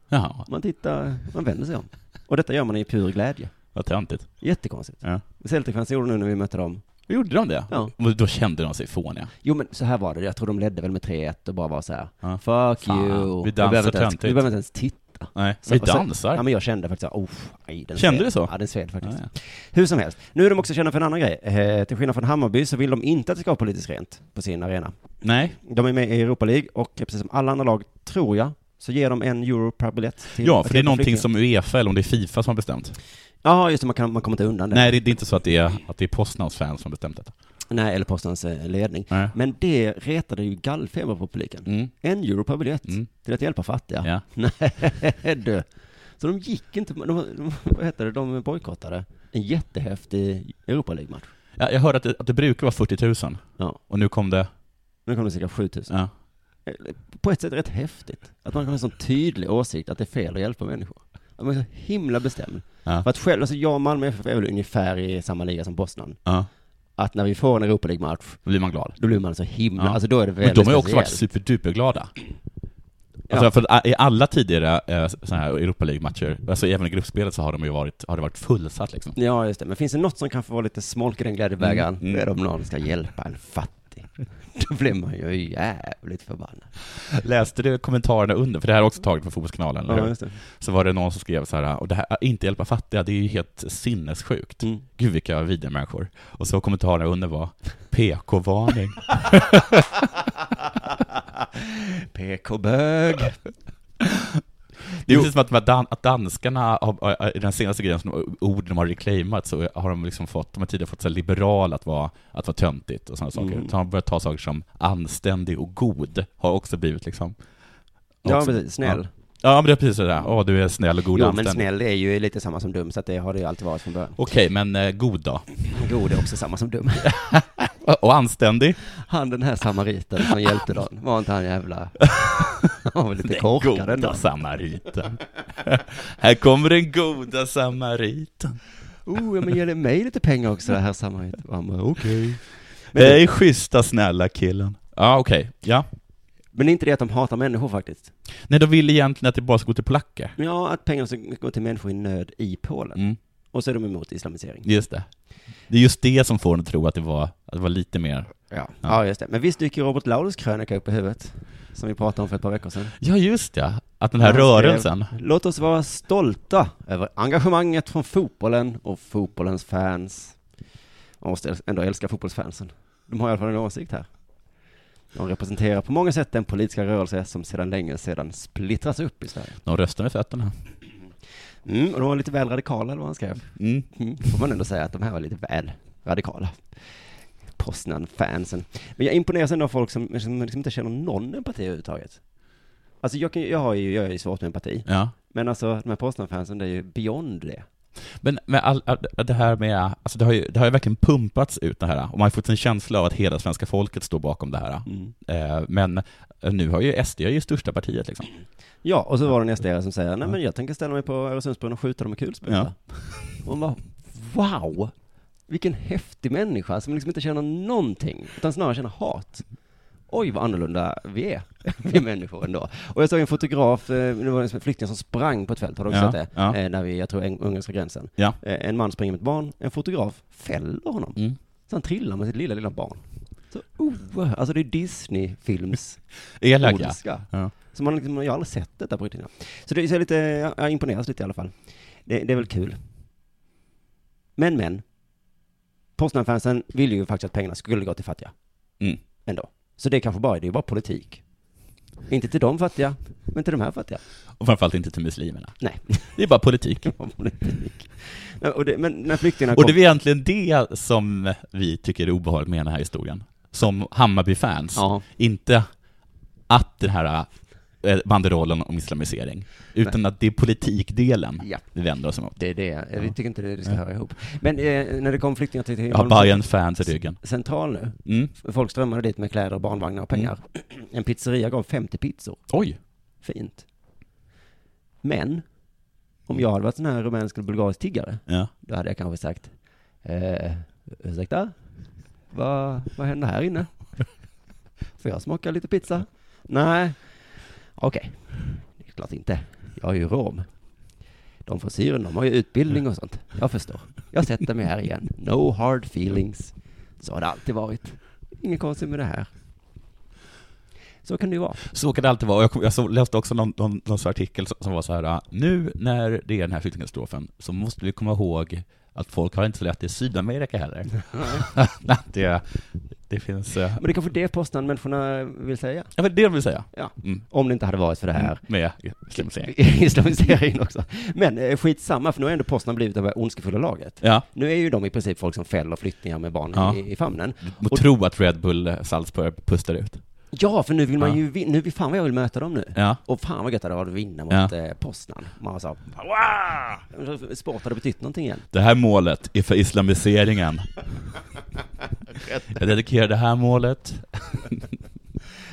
Jaha, Man tittar, man vänder sig om. Och detta gör man i pur glädje. vad töntigt. Jättekonstigt. Ja. Celtic-fans gjorde det nu när vi mötte dem. Gjorde de det? Ja. Och Då kände de sig fåniga. Jo men så här var det, jag tror de ledde väl med 3-1 och bara var så här. Ja. Fuck Fan, you. vi Du behöver dansar inte ens- töntigt. Du behöver inte ens titta. Nej, Så- vi och så- dansar. Ja men jag kände faktiskt oh, nej, den Kände sved. du så? Ja den sved faktiskt. Ja, Hur som helst, nu är de också kända för en annan grej. Eh, till skillnad från Hammarby så vill de inte att det ska vara politiskt rent på sin arena. Nej. De är med i Europa League och precis som alla andra lag, tror jag, så ger de en euro per biljett till Ja, för det är till någonting flyktingar. som Uefa eller om det är Fifa som har bestämt. Ja, just det, man, kan, man kommer inte undan det. Nej, det, det är inte så att det är, att det är Postnords fans som har bestämt detta. Nej, eller Postens eh, ledning. Nej. Men det retade ju gallfeber på publiken. Mm. En euro per biljett Mm. till att hjälpa fattiga. Ja. Nej du. Så de gick inte, de, de, vad heter det, de bojkottade en jättehäftig Europa League-match. Ja, jag hörde att det, att det brukar vara 40 000 Ja. och nu kom det... Nu kom det cirka 7000. Ja. På ett sätt rätt häftigt. Att man kan ha en sån tydlig åsikt att det är fel att hjälpa människor. Att man är så himla bestämd. Ja. För att själv, alltså jag och Malmö FF är väl ungefär i samma liga som Bosnien. Ja. att när vi får en Europa League-match, Då blir man glad. då blir man så himla, Ja. alltså då är det Men väldigt de har ju också varit speciellt. superduperglada. Alltså Ja. för a- i alla tidigare eh, såna här Europa League-matcher, alltså även i gruppspelet så har de ju varit, har det varit fullsatt liksom. Ja, just det. Men finns det något som kan få vara lite smolk i den glädjebägaren, Mm, mm. då är det om någon ska hjälpa en fattig. Då blir man ju jävligt förbannad. Läste du kommentarerna under? För det här är också taget från Fotbollskanalen, eller Ja, hur? just det. Så var det någon som skrev så här, och det här, att inte hjälpa fattiga, det är ju helt sinnessjukt. Mm. Gud vilka vidriga människor. Och så kommentarerna under var, PK-varning. PK-bög. Det är precis som att, de här dan- att danskarna, har, i den senaste grejen, som ord de har reclaimat, så har de liksom fått, de har tidigare fått så här liberal att vara, att vara töntigt och sådana saker. Mm. Så har de börjat ta saker som anständig och god, har också blivit liksom... Ja, också- precis. Snäll. Ja, men det är precis det där. Åh, du är snäll och god och Jo, men anständig. snäll är ju lite samma som dum, så att det har det ju alltid varit från början. Okej, men eh, god då? God är också samma som dum. Och anständig? Han den här samariten som hjälpte dem, var inte han jävla... Han var lite korkad ändå. goda samariten. Här kommer den goda samariten. Oh, ja, men ge mig lite pengar också, det här samariten. Och han bara, Okej. Hej schyssta snälla killen. Ja, okej. Ja. Men är inte det att de hatar människor faktiskt? Nej, de vill egentligen att det bara ska gå till polacker. Ja, att pengarna ska gå till människor i nöd i Polen. Mm, Och så är de emot islamisering. just det. Det är just det som får en att tro att det var, att det var lite mer. Ja. ja, just det. Men visst dyker Robert Laulus krönika upp i huvudet? Som vi pratade om för ett par veckor sedan. Ja, just det. Att den här Han skrev, rörelsen. Låt oss vara stolta över engagemanget från fotbollen och fotbollens fans. Man måste ändå älska fotbollsfansen. De har i alla fall en åsikt här. De representerar på många sätt den politiska rörelse som sedan länge sedan splittras upp i Sverige. De röstar med fötterna. Mm, och de var lite väl radikala, eller vad han skrev. Mm. Mm, får man ändå säga att de här var lite väl radikala. Poznan-fansen. Men jag imponeras ändå av folk som, som liksom inte känner någon empati överhuvudtaget. Alltså jag, kan, jag har ju, jag är ju svårt med empati. Ja. Men alltså de här Poznan-fansen, det är ju beyond det. Men, men all, all, det här med, alltså det har, ju, det har ju verkligen pumpats ut det här, och man har fått en känsla av att hela svenska folket står bakom det här. Eh, Men nu har ju SD är ju största partiet liksom. Ja, och så var det en sd som säger, nej men jag tänker ställa mig på Öresundsbron och skjuta dem med kulspruta. Och man bara, wow! Vilken häftig människa som liksom inte känner någonting, utan snarare känner hat. Oj, vad annorlunda vi är, vi människor ändå. Och jag såg en fotograf, eh, det var en flykting som sprang på ett fält, har du också Ja, sett det? ja. Eh, När vi, jag tror, eng- ungerska gränsen. Ja. Eh, En man springer med ett barn, en fotograf fäller honom. Mm. Så han trillar med sitt lilla, lilla barn. Så oerhört, alltså det är Disney-films Elaka. Polska. Ja. Så man, liksom- jag har aldrig sett detta på riktigt. Så det så jag är lite, jag- jag imponeras lite i alla fall. Det, det är väl kul. Men, men. Postnordfansen ville ju faktiskt att pengarna skulle gå till fattiga. Mm. Ändå. Så det är kanske bara, det är ju bara politik. Inte till de fattiga, men till de här fattiga. Och framförallt inte till muslimerna. Nej, Det är bara politik. det var politik. Nej, Och det, men när flyktingarna kom... Och det är egentligen det som vi tycker är obehagligt med den här historien. Som Hammarby-fans. Ja. Inte att den här eh, banderollen om islamisering, utan att det är politikdelen Ja. vi vänder oss emot. Det är det, vi tycker inte det, det ska höra ihop. Men eh, när det kom flyktingar till... till Jag har Bayern fans i ryggen. Central nu. Mm. Folk strömmade dit med kläder, och barnvagnar och pengar. En pizzeria gav 50 pizzor. Oj! Fint. Men, om jag hade varit sån här rumänsk eller bulgarisk tiggare, Ja. då hade jag kanske sagt, eh, ursäkta, vad, vad händer här inne? Får jag smaka lite pizza? Nej, okej, det är klart inte. Jag är ju rom. De från Syrien, de har ju utbildning och sånt. Jag förstår. Jag sätter mig här igen. No hard feelings. Så har det alltid varit. Inget konstigt med det här. Så kan det ju vara. Så kan det alltid vara. Och Jag, kom, jag så, läste också någon, någon, någon sån här artikel som, som var så här, ah, nu när det är den här flyktingkatastrofen så måste vi komma ihåg att folk har inte så lätt i Sydamerika heller. Att det, det finns... eh, Men det är kanske det Poznan människorna vill säga. Ja, men det vill säga. Ja. Mm. Om det inte hade varit för det här. Med islamisering. Islamiseringen också. Men eh, skitsamma, för nu har ändå Poznan blivit det här ondskefulla laget. Ja, Nu är ju de i princip folk som fäller flyktingar med barn Ja. i, i famnen. och tro att Red Bull Salzburg pustar ut. Ja, för nu vill man Ja. ju, vin- nu vill fan vad jag vill möta dem nu. Ja. Och fan vad gött det hade varit att vinna mot Ja. eh, Poznan. Man var så, här, wow! Sport hade betytt någonting igen. Det här målet är för islamiseringen. Jag dedikerar det här målet.